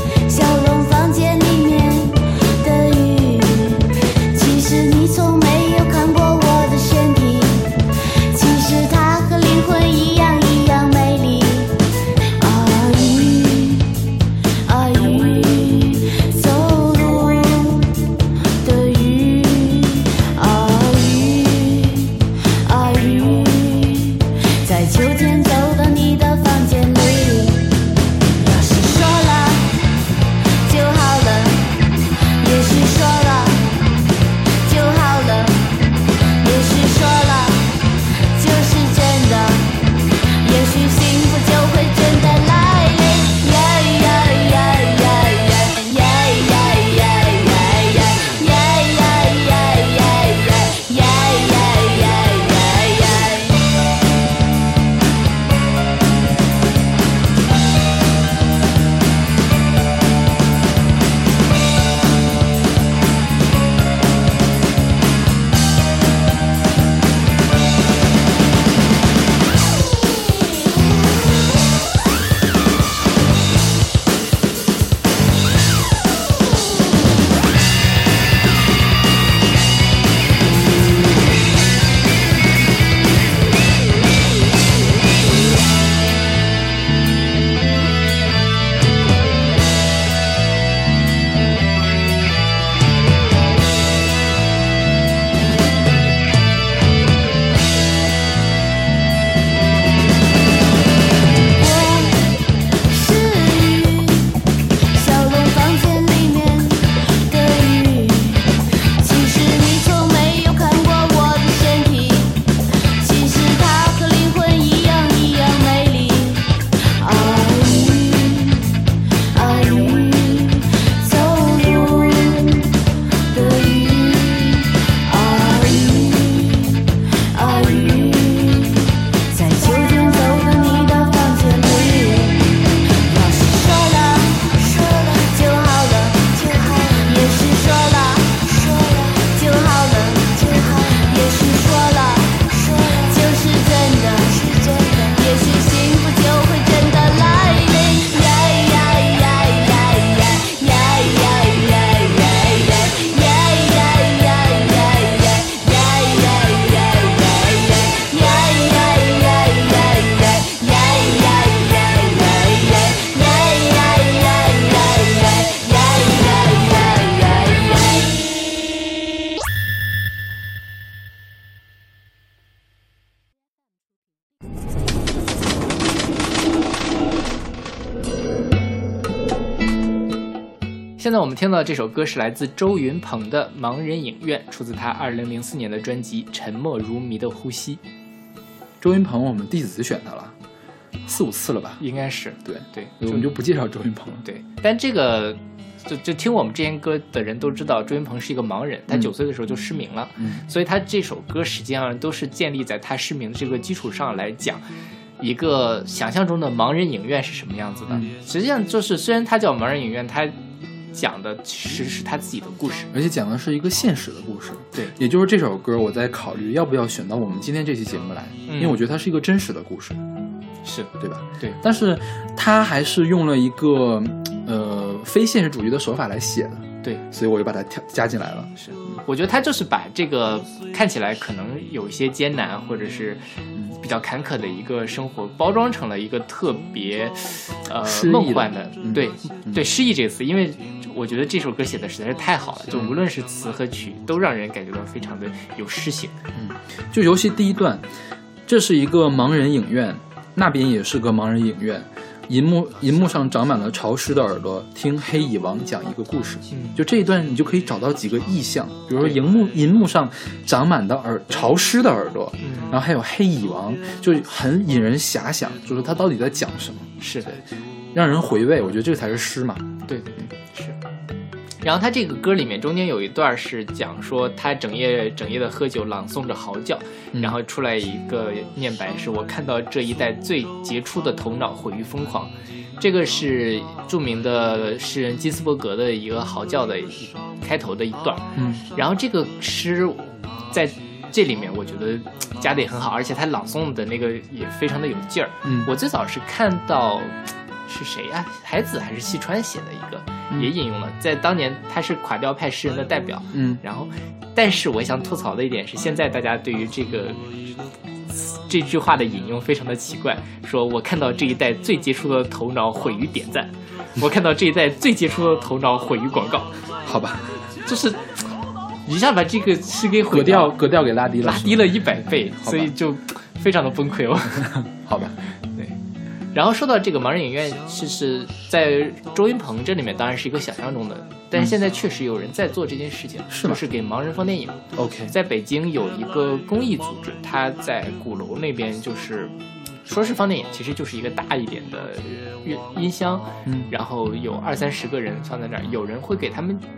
小龙房间里面的鱼。其实你从没有看过我的身体，其实它和灵魂一样一样美丽。啊鱼，啊鱼，走路的鱼，啊鱼。啊鱼，在秋天走到你的房间里。要是说了就好了，也是说了就好了，也是说了就是真的，也许幸福就会真的来临。呀呀呀呀呀呀呀呀呀呀呀呀呀呀。呀呀呀呀呀！我是鱼，小龙房间里面的鱼。其实你从没有看过我的身体，其实它和灵魂一样一样美丽。啊鱼，啊鱼，走路的鱼。啊鱼，啊鱼。在秋天走到你的房间里，要是说了说了就好了，也是说了说了就好了，也是说了说了就是真的，也许幸福就会真的来临。呀呀呀呀呀呀呀呀呀呀呀呀呀呀呀。现在我们听到的这首歌是来自周云鹏的《盲人影院》，出自他2004年的专辑《沉默如谜的呼吸》。周云鹏我们弟子选他了，四五次了吧？应该是对，对，我们就不介绍周云鹏了。对，但这个就就听我们之前歌的人都知道，周云鹏是一个盲人，他嗯九岁的时候就失明了，嗯所以他这首歌实际上都是建立在他失明的这个基础上来讲。一个想象中的盲人影院是什么样子的？嗯实际上就是，虽然它叫盲人影院，它讲的其实是他自己的故事。而且讲的是一个现实的故事，对也就是这首歌，我在考虑要不要选到我们今天这期节目来，嗯因为我觉得它是一个真实的故事，是对吧？对但是它还是用了一个呃非现实主义的手法来写的，对，所以我就把它挑加进来了。是，我觉得他就是把这个看起来可能有一些艰难或者是嗯比较坎坷的一个生活，包装成了一个特别呃诗意的梦幻的，嗯对、对，诗意这个词，因为我觉得这首歌写的实在是太好了，就无论是词和曲，都让人感觉到非常的有诗性。就尤其第一段，这是一个盲人影院，那边也是个盲人影院。银幕银幕上长满了潮湿的耳朵，听黑蚁王讲一个故事。嗯哎就这一段，你就可以找到几个意象，比如说荧幕银幕上长满的耳潮湿的耳朵，嗯然后还有黑蚁王，就很引人遐想，就是他到底在讲什么，是的，让人回味。我觉得这个才是诗嘛。对对对，是。然后他这个歌里面中间有一段是讲说他整夜整夜的喝酒，朗诵着嚎叫，然后出来一个念白是我看到这一代最杰出的头脑毁于疯狂，这个是著名的诗人金斯伯格的一个嚎叫的一开头的一段。嗯，然后这个诗在这里面我觉得呃加的也很好，而且他朗诵的那个也非常的有劲儿。嗯我最早是看到是谁啊？海子还是细川写的一个，也引用了，在当年他是垮掉派诗人的代表。嗯然后，但是我想吐槽的一点是，现在大家对于这个这句话的引用非常的奇怪，说我看到这一代最杰出的头脑毁于点赞，我看到这一代最杰出的头脑毁于广告，好吧，就是一下把这个诗给毁格调格调给拉低了，拉低了一百倍，好吧所以就非常的崩溃哦。好吧。然后说到这个盲人影院，是是在周云鹏这里面当然是一个想象中的，但是现在确实有人在做这件事情，嗯是吗就是给盲人放电影。 OK，在北京有一个公益组织，它在鼓楼那边就是。说是放电影，其实就是一个大一点的乐音箱，嗯然后有二三十个人放在那儿，有人会给他们